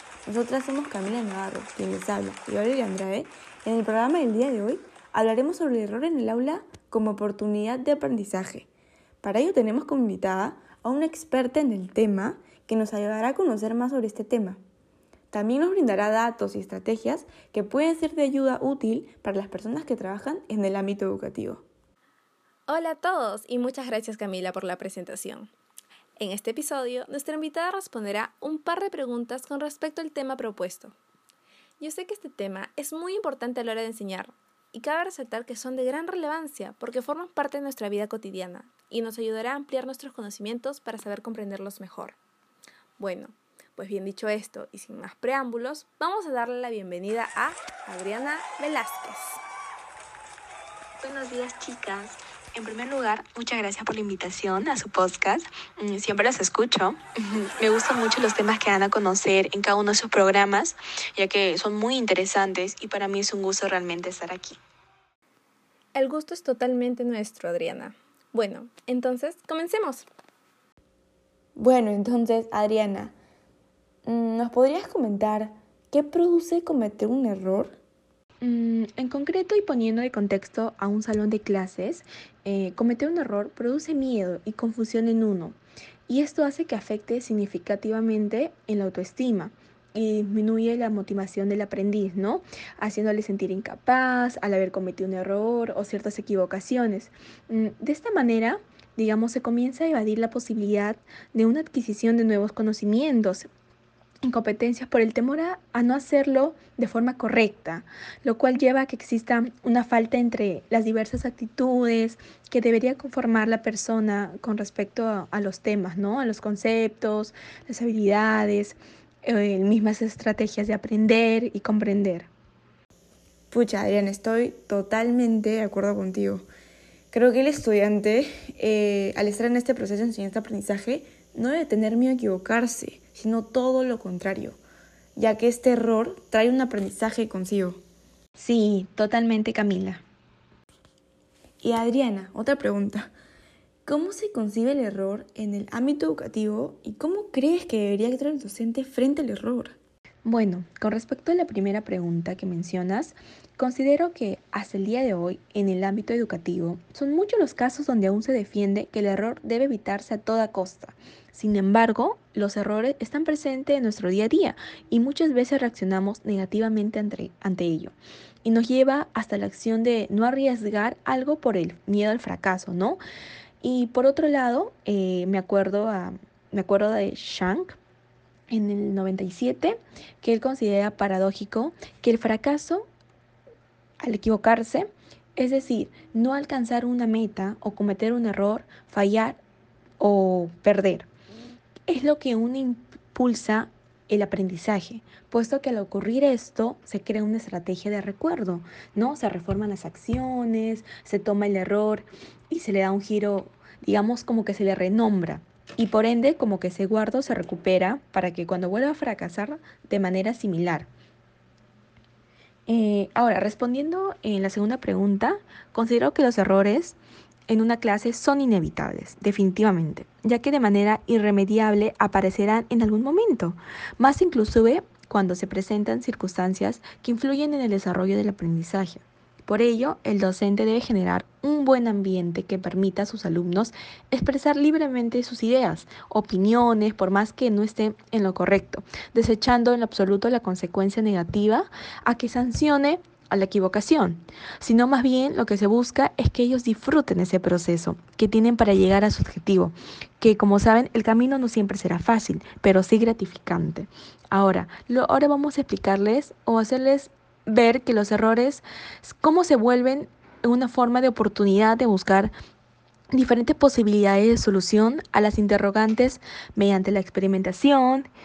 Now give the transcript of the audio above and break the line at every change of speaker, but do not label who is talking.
Nosotras somos Camila Navarro, quien les habla, y Valeria Andrade. En el programa del día de hoy hablaremos sobre el error en el aula como oportunidad de aprendizaje. Para ello tenemos como invitada a una experta en el tema que nos ayudará a conocer más sobre este tema. También nos brindará datos y estrategias que pueden ser de ayuda útil para las personas que trabajan en el ámbito educativo.
Hola a todos y muchas gracias Camila por la presentación. En este episodio, nuestra invitada responderá un par de preguntas con respecto al tema propuesto. Yo sé que este tema es muy importante a la hora de enseñar y cabe resaltar que son de gran relevancia porque forman parte de nuestra vida cotidiana y nos ayudará a ampliar nuestros conocimientos para saber comprenderlos mejor. Bueno, pues bien dicho esto y sin más preámbulos, vamos a darle la bienvenida a Adriana Velázquez.
Buenos días chicas. En primer lugar, muchas gracias por la invitación a su podcast. Mm, siempre los escucho. Me gustan mucho los temas que dan a conocer en cada uno de sus programas, ya que son muy interesantes y para mí es un gusto realmente estar aquí.
El gusto es totalmente nuestro, Adriana. Bueno, entonces, comencemos.
Bueno, entonces, Adriana, mm, ¿nos podrías comentar qué produce cometer un error?
Mm, en concreto y poniendo de contexto a un salón de clases, eh, cometer un error produce miedo y confusión en uno, y esto hace que afecte significativamente en la autoestima y disminuye la motivación del aprendiz, ¿no? Haciéndole sentir incapaz al haber cometido un error o ciertas equivocaciones. Mm, de esta manera, digamos, se comienza a evadir la posibilidad de una adquisición de nuevos conocimientos incompetencias por el temor a, no hacerlo de forma correcta, lo cual lleva a que exista una falta entre las diversas actitudes que debería conformar la persona con respecto a, los temas, ¿no? A los conceptos, las habilidades, eh, mismas estrategias de aprender y comprender.
Pucha, Adrián, estoy totalmente de acuerdo contigo. Creo que el estudiante, eh, al estar en este proceso de enseñanza-aprendizaje, no debe tener miedo a equivocarse, sino todo lo contrario, ya que este error trae un aprendizaje consigo.
Sí, totalmente Camila.
Y Adriana, otra pregunta. ¿Cómo se concibe el error en el ámbito educativo y cómo crees que debería actuar el docente frente al error?
Bueno, con respecto a la primera pregunta que mencionas, considero que hasta el día de hoy, en el ámbito educativo, son muchos los casos donde aún se defiende que el error debe evitarse a toda costa. Sin embargo, los errores están presentes en nuestro día a día y muchas veces reaccionamos negativamente ante, ante ello. Y nos lleva hasta la acción de no arriesgar algo por el miedo al fracaso, ¿no? Y por otro lado, eh, me, acuerdo me acuerdo de Shank, en el 97 que él considera paradójico que el fracaso al equivocarse, es decir, no alcanzar una meta o cometer un error, fallar o perder, es lo que uno impulsa el aprendizaje, puesto que al ocurrir esto se crea una estrategia de recuerdo, ¿no? Se reforman las acciones, se toma el error y se le da un giro, digamos como que se le renombra y por ende como que ese guardo se recupera para que cuando vuelva a fracasar de manera similar. Eh, ahora, respondiendo en la segunda pregunta, considero que los errores en una clase son inevitables, definitivamente, ya que de manera irremediable aparecerán en algún momento, más inclusive cuando se presentan circunstancias que influyen en el desarrollo del aprendizaje. Por ello, el docente debe generar un buen ambiente que permita a sus alumnos expresar libremente sus ideas, opiniones, por más que no estén en lo correcto, desechando en absoluto la consecuencia negativa a que sancione a la equivocación, sino más bien lo que se busca es que ellos disfruten ese proceso que tienen para llegar a su objetivo, que como saben el camino no siempre será fácil, pero sí gratificante. Ahora, lo, ahora vamos a explicarles o hacerles ver que los errores, cómo se vuelven una forma de oportunidad de buscar diferentes posibilidades de solución a las interrogantes mediante la experimentación,